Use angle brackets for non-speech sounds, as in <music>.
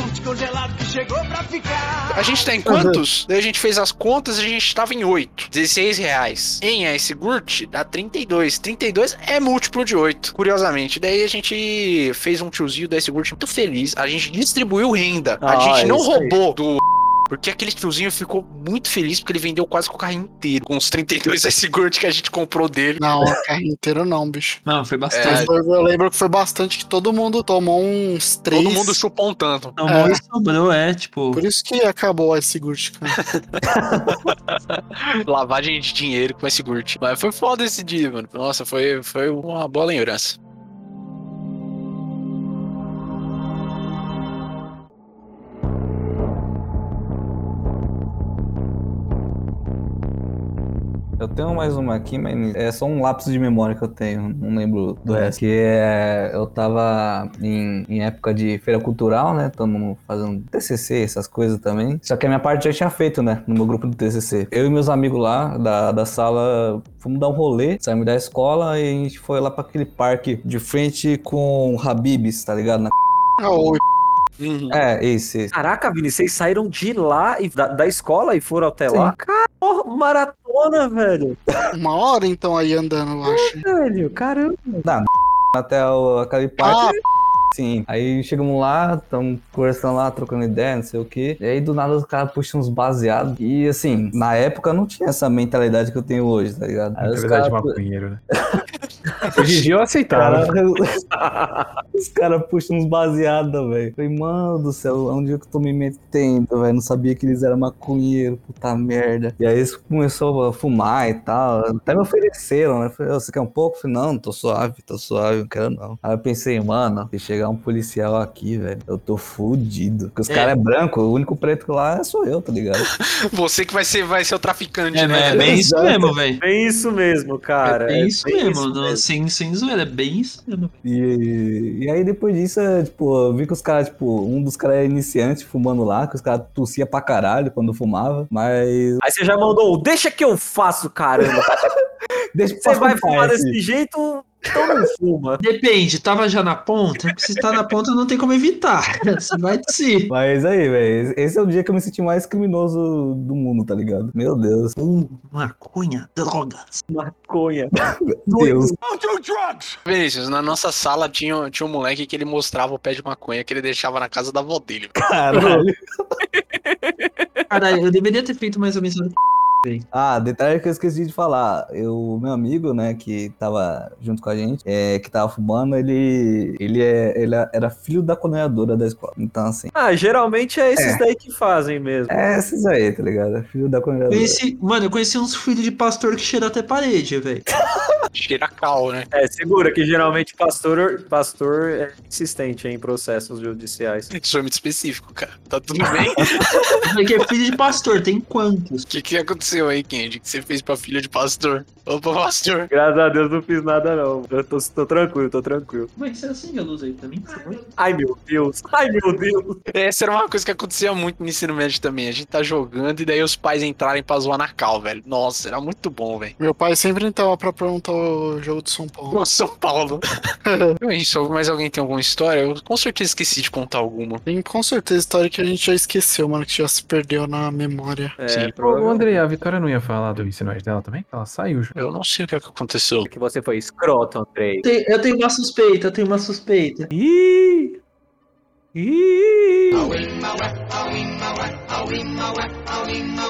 A gente tá em quantos? Daí a gente fez as contas e a gente tava em 8. 16 reais. Em Ice Gurt dá 32. 32 é múltiplo de 8, curiosamente. Daí a gente fez um tiozinho da Ice Gurt muito feliz. A gente distribuiu renda. A Ah, gente não aí. roubou do porque aquele tiozinho ficou muito feliz porque ele vendeu quase com o carrinho inteiro. Com os 32 Ice Gurt que a gente comprou dele. Não, a carrinho inteiro não, bicho. Não, foi É, bastante. Eu, eu lembro que foi bastante que todo mundo tomou uns três. Todo mundo chupou um tanto. Não, É. sobrou, é, tipo. Por isso que acabou esse Gurt, cara. <laughs> Lavagem de dinheiro com Ice Gurt. Mas foi foda esse dia, mano. Nossa, foi, foi uma boa lembrança. Tenho mais uma aqui, mas é só um lapso de memória que eu tenho, não lembro do resto. Que é. Eu tava em, em época de feira cultural, né? Todo mundo fazendo TCC, essas coisas também. Só que a minha parte já tinha feito, né? No meu grupo do TCC. Eu e meus amigos lá da, da sala fomos dar um rolê, saímos da escola e a gente foi lá pra aquele parque de frente com Habibs, tá ligado? Na- Ah, oi. É, esse, esse. Caraca, Vini, vocês saíram de lá e da, da escola e foram até Sim. lá? Cara, porra, maratona, velho. Uma hora então aí andando, eu acho. Velho, caramba. até o, parque. Ah, Sim. Aí chegamos lá, estamos conversando lá, trocando ideia, não sei o quê. E aí do nada os caras puxam uns baseados. E assim, na época não tinha essa mentalidade que eu tenho hoje, tá ligado? Aí verdade, caras. maconheiro, né? <laughs> Hoje em dia eu aceitava. Cara, <laughs> os caras puxam uns baseados, velho. Falei, mano do céu, onde é que eu tô me metendo, velho? Não sabia que eles eram maconheiros, puta merda. E aí eles começaram a fumar e tal. Até me ofereceram, né? Falei, "Ô, você quer um pouco? Falei, não, tô suave, tô suave, não quero não. Aí eu pensei, mano, se chegar um policial aqui, velho, eu tô fudido. Porque os É. caras é branco, o único preto lá sou eu, tá ligado? <laughs> Você que vai ser, vai ser o traficante, É, né? é bem isso mesmo, <laughs> velho. É isso mesmo, cara. É bem isso bem mesmo, não- sem, sem zoeira, é bem isso mesmo. E, e aí depois disso, é, tipo, eu vi que os caras, tipo, um dos caras é iniciante fumando lá, que os caras tossia pra caralho quando fumava, mas Aí você já mandou, deixa que eu faço, caramba. <laughs> deixa Você vai fumar esse. desse jeito, então não fuma. Depende, tava já na ponta? Se tá na ponta não tem como evitar. Você vai de si. Mas aí, velho, esse é o dia que eu me senti mais criminoso do mundo, tá ligado? Meu Deus. Uh, maconha, drogas. Maconha. Deus. Vinícius, na nossa sala tinha, tinha um moleque que ele mostrava o pé de maconha que ele deixava na casa da avó dele. Caralho. Caralho, eu deveria ter feito mais ou menos. Ah, detalhe que eu esqueci de falar. Eu, meu amigo, né, que tava junto com a gente, é, que tava fumando, ele, ele, é, ele era filho da coordenadora da escola. Então, assim, Ah, geralmente é esses É. daí que fazem mesmo. é esses aí, tá ligado? É Filho da coordenadora. Conheci, mano, eu conheci uns filhos de pastor que cheiram até parede, velho. <laughs> Cheira cal, né? É, segura que geralmente pastor, pastor é insistente em processos judiciais. Isso é muito específico, cara. Tá tudo bem? <laughs> Porque é filho de pastor, tem quantos? O que, que aconteceu aí, Kendi? O que você fez pra filha de pastor? Opa, pastor. Graças a Deus não fiz nada, não. Eu tô, tô tranquilo, tô tranquilo. Como é que você acende a luz aí pra mim? Ai, meu Deus. Ai, meu Deus. Essa era uma coisa que acontecia muito no ensino médio também. A gente tá jogando e daí os pais entrarem pra zoar na cal, velho. Nossa, era muito bom, velho. Meu pai sempre entrava pra perguntar o jogo de São Paulo. Nossa, São Paulo. <laughs> É isso. Mais alguém tem alguma história? Eu com certeza esqueci de contar alguma. Tem com certeza história que a gente já esqueceu, mano, que já se perdeu na memória. É, Sim. Ô, André, a Vitória não ia falar do médio dela também? Ela saiu já. Eu não sei o que, é que aconteceu. que você foi escroto, Andrei. Tem- Eu tenho uma suspeita, eu tenho uma suspeita. Ih! Ih!